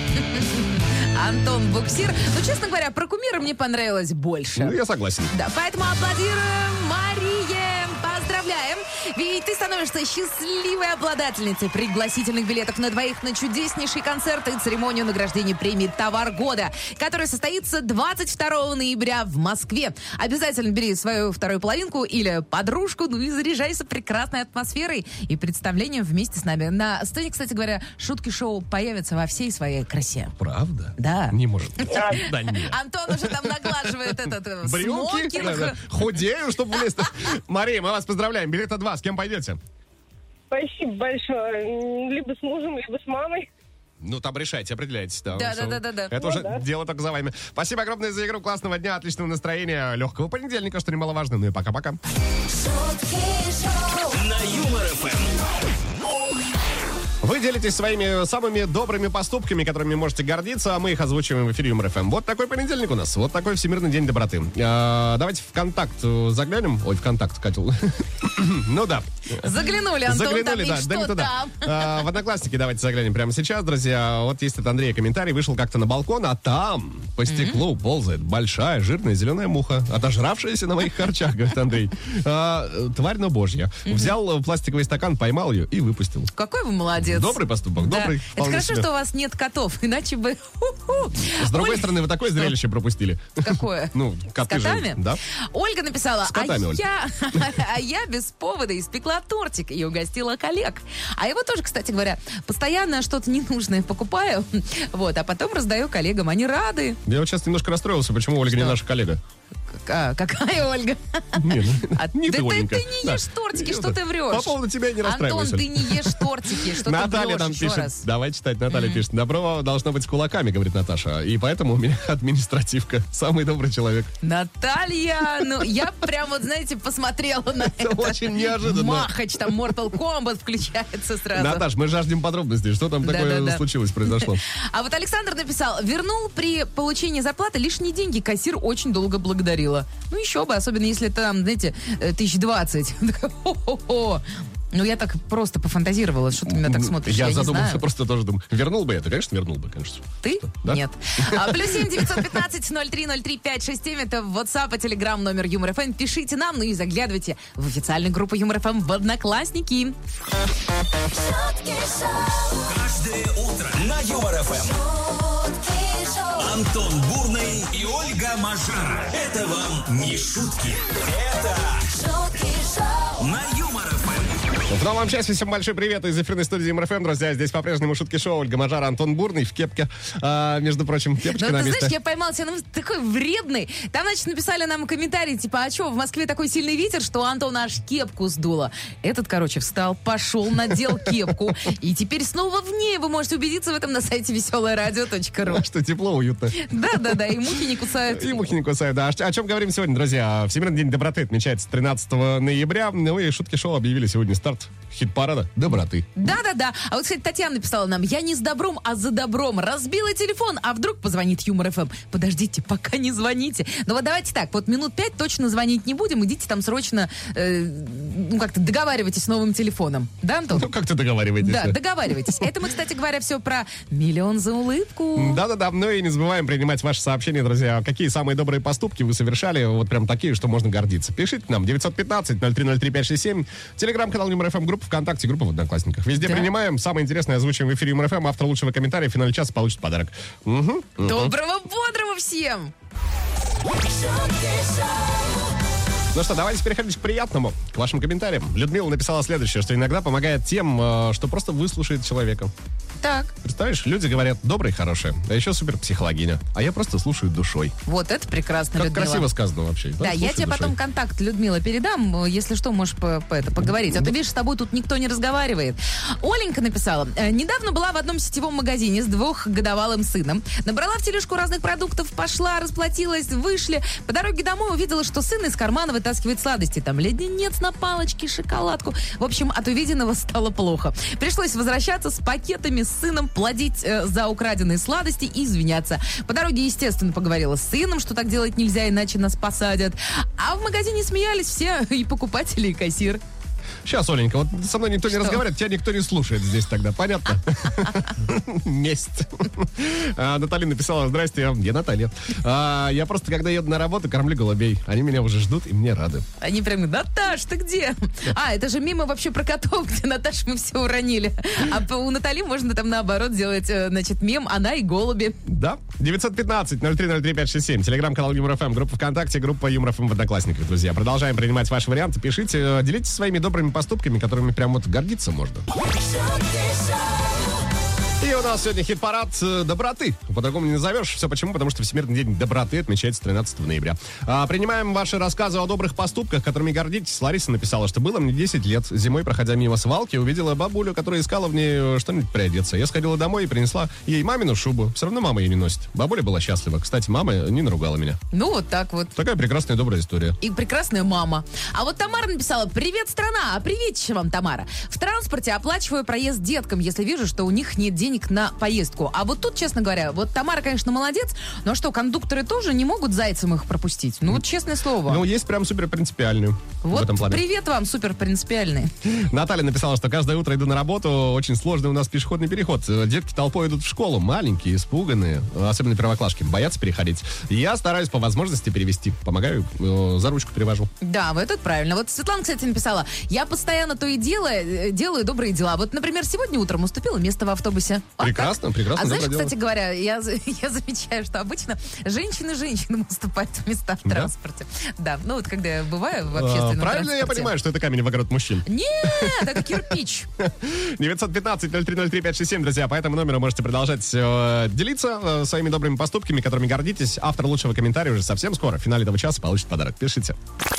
Антон Буксир. Ну, честно говоря, про кумира мне понравилось больше. Ну, я согласен. Да, поэтому аплодируем Марие. Поздравляем! Ведь ты становишься счастливой обладательницей пригласительных билетов на двоих на чудеснейший концерт и церемонию награждения премии «Товар года», которая состоится 22 ноября в Москве. Обязательно бери свою вторую половинку или подружку, ну и заряжайся прекрасной атмосферой и представлением вместе с нами. На сцене, кстати говоря, шутки-шоу появятся во всей своей красе. Правда? Да. Не может быть. Да нет. Антон уже там наглаживает этот э, Брюки? смокинг. Да, да. Худею, чтобы влезть. Мария, мы вас поздравляем. Билета два. С кем пойдете? Спасибо большое. М, Либо с мужем, либо с мамой. Ну, там решайте, определяйтесь. Да, всё. да, да, да, да. Это Ну, уже да. дело только за вами. Спасибо огромное за игру. Классного дня, отличного настроения, легкого понедельника, что немаловажно. Ну и пока-пока. шутки шоу, На Юмор ФМ. Вы делитесь своими самыми добрыми поступками, которыми можете гордиться, а мы их озвучиваем в эфире Юмор ФМ. Вот такой понедельник у нас, вот такой Всемирный день доброты. А, давайте в контакт э, заглянем. Ой, в контакт, Катюл. Ну да, Заглянули, Антон, там Заглянули, и да, что да не туда. там? А, В Одноклассники давайте заглянем прямо сейчас, друзья. Вот есть от Андрея комментарий. Вышел как-то на балкон, а там по стеклу ползает большая жирная зеленая муха, отожравшаяся на моих харчах, говорит Андрей. А, э, Тварь, но божья. Взял э, пластиковый стакан, поймал ее и выпустил. Какой вы молодец. Добрый поступок, Да. добрый. Это вполне хорошо, себе. что у вас нет котов, иначе бы... Ху-ху. С другой Оль- стороны, вы такое зрелище пропустили. Какое? Ну, С коты же, котами? да. Ольга написала, С котами, а, Оль. я, а я без повода испекла тортик и угостила коллег. А его тоже, кстати говоря, постоянно что-то ненужное покупаю, вот, а потом раздаю коллегам. Они рады. Я вот сейчас немножко расстроился, почему Ольга не наша коллега. К- а, какая Ольга? Не, ну, А не ты- ты, ты- Оленька. ты не Да. ешь тортики, что ты врешь? По поводу тебя я не Антон, расстраиваюсь. Оль. ты не ешь тортики, что Наталья ты врешь там еще пишет. раз. Давай читать. Наталья пишет. Добро должно быть с кулаками, говорит Наташа. И поэтому у меня административка. Самый добрый человек. Наталья, ну я прям вот, знаете, посмотрела на это. очень неожиданно. Махач, там Mortal Kombat включается сразу. Наташ, мы жаждем подробностей. Что там Да, такое да, да. случилось, произошло? А вот Александр написал, вернул при получении зарплаты лишние деньги, кассир очень долго благодарила. Ну еще бы, особенно если это там, знаете, э, 1020. Такая, «Хо-хо-хо». Ну я так просто пофантазировала, что ты меня так смотришь. Я, Ну, Я не задумался, знаю. просто тоже думаю. Вернул бы я это, конечно, вернул бы, конечно. Ты? Да? Нет. А, плюс семь девятьсот пятнадцать ноль три ноль три пять шесть семь. Это WhatsApp и Telegram номер Юмор ФМ. Пишите нам, ну и заглядывайте в официальную группу Юмор ФМ в Одноклассники. шутки шоу, Каждое утро на Юмор ФМ. шутки шоу. Антон Бурный и Ольга Мажара. Это вам не шутки. Это Шутки шоу, на Юмор ФМ. В новом часе всем большой привет из эфирной студии МРФМ, друзья. Здесь по-прежнему шутки шоу. Ольга Мажара, Антон Бурный в кепке. А, между прочим, Ну, кепочка на ты место. знаешь, я поймала себя, ну, такой вредный. Там, значит, написали нам комментарий, типа, а что, в Москве такой сильный ветер, что Антон аж кепку сдуло. Этот, короче, встал, пошел, надел кепку. И теперь снова в ней вы можете убедиться в этом на сайте веселорадио.ру. Что тепло, уютно. Да-да-да, и мухи не кусают. И мухи не кусают. Да. О ч- О чем говорим сегодня, друзья? Всемирный день доброты отмечается 13 ноября. Ну и шутки шоу объявили сегодня старт хит-парада доброты. Да-да-да. А вот, кстати, Татьяна написала нам, я не с добром, а за добром. Разбила телефон, а вдруг позвонит Юмор ФМ. Подождите, пока не звоните. Ну вот давайте так, вот минут пять точно звонить не будем. Идите там срочно, э, ну как-то договаривайтесь с новым телефоном. Да, Антон? Ну, как ты договариваетесь? Да, договаривайтесь. Это мы, кстати говоря, все про миллион за улыбку. Да-да-да, ну и не забываем принимать ваши сообщения, друзья. Какие самые добрые поступки вы совершали, вот прям такие, что можно гордиться. Пишите нам 915-0303-567, телеграм-канал Юмор ФМ, группа ВКонтакте, группа в Одноклассниках. Везде Да. принимаем, самое интересное озвучиваем в эфире Юмор ФМ, автор лучшего комментария в финале часа получит подарок. Мгм. Доброго, бодрого всем! шутки шоу, Ну что, давайте переходить к приятному, к вашим комментариям. Людмила написала следующее, что иногда помогает тем, э, что просто выслушает человека. Так, Представляешь, люди говорят «добрые, хорошие», а еще супер психологиня, а я просто слушаю душой. вот это прекрасно, Как Людмила. красиво сказано вообще. Да, я Слушаю тебе душой. потом контакт Людмила передам, э, если что, можешь по, по это поговорить. А то, видишь, с тобой тут никто не разговаривает. Оленька написала. «Э, Недавно была в одном сетевом магазине с двухгодовалым сыном. Набрала в тележку разных продуктов, пошла, расплатилась, вышли. По дороге домой увидела, что сын из кармана вытаскивает сладости. Там леденец на палочке, шоколадку. В общем, от увиденного стало плохо. Пришлось возвращаться с пакетами с сыном, плодить э, за украденные сладости и извиняться. По дороге, естественно, поговорила с сыном, что так делать нельзя, иначе нас посадят. А в магазине смеялись все, и покупатели, и кассир. Сейчас, Оленька, вот со мной никто Что? не разговаривает, тебя никто не слушает здесь тогда, понятно? Месть. А, Наталья написала, здрасте, я Наталья. А, Я просто, когда еду на работу, кормлю голубей. Они меня уже ждут и мне рады. Они прям говорят, Наташ, ты где? А, это же мимо вообще про котов, где Наташ мы все уронили. А по- у Натали можно там наоборот делать, э, значит, мем «Она и голуби». Да. 915-0303-567. Телеграм-канал Юмор ФМ, группа ВКонтакте, группа Юмор ФМ в Одноклассниках, друзья. Продолжаем принимать ваши варианты. Пишите, э, делитесь своими добрыми поступками, которыми прям вот гордиться можно. И у нас сегодня хит-парад э, доброты. По-другому не назовешь. Все почему? Потому что Всемирный день доброты отмечается 13 ноября. А, принимаем ваши рассказы о добрых поступках, которыми гордитесь. Лариса написала, что было мне 10 лет. Зимой, проходя мимо свалки, увидела бабулю, которая искала в ней э, что-нибудь приодеться. Я сходила домой и принесла ей мамину шубу. Все равно мама ее не носит. Бабуля была счастлива. Кстати, мама не наругала меня. Ну, вот так вот. Такая прекрасная добрая история. и прекрасная мама. А вот Тамара написала, привет, страна, а привет вам, Тамара. В транспорте оплачиваю проезд деткам, если вижу, что у них нет денег на поездку. А вот тут, честно говоря, вот Тамара, конечно, молодец, но что, кондукторы тоже не могут зайцем их пропустить? Ну, вот честное слово. Ну, есть прям супер принципиальную в вот этом плане. привет вам, супер принципиальные. Наталья написала, что каждое утро иду на работу. Очень сложный у нас пешеходный переход. Э, Детки толпой идут в школу. Маленькие, испуганные. э, Особенно первоклашки. Боятся переходить. Я стараюсь по возможности перевести. Помогаю, э, за ручку перевожу. Да, вот это правильно. Вот Светлана, кстати, написала, я постоянно то и дело, э, делаю добрые дела. Вот, например, сегодня утром уступила место в автобусе. Вот Прекрасно, так. прекрасно, А знаешь, доброе дело. кстати говоря, я, за- я замечаю, что обычно женщины женщинам уступают места в Да? транспорте. Да, ну вот когда я бываю в Э, общественном Правильно я транспорте. понимаю, что это камень в огород мужчин? Нет, это кирпич. 915-0303-567, друзья. По этому номеру можете продолжать э, делиться э, своими добрыми поступками, которыми гордитесь. Автор лучшего комментария уже совсем скоро. В финале этого часа получит подарок. Пишите.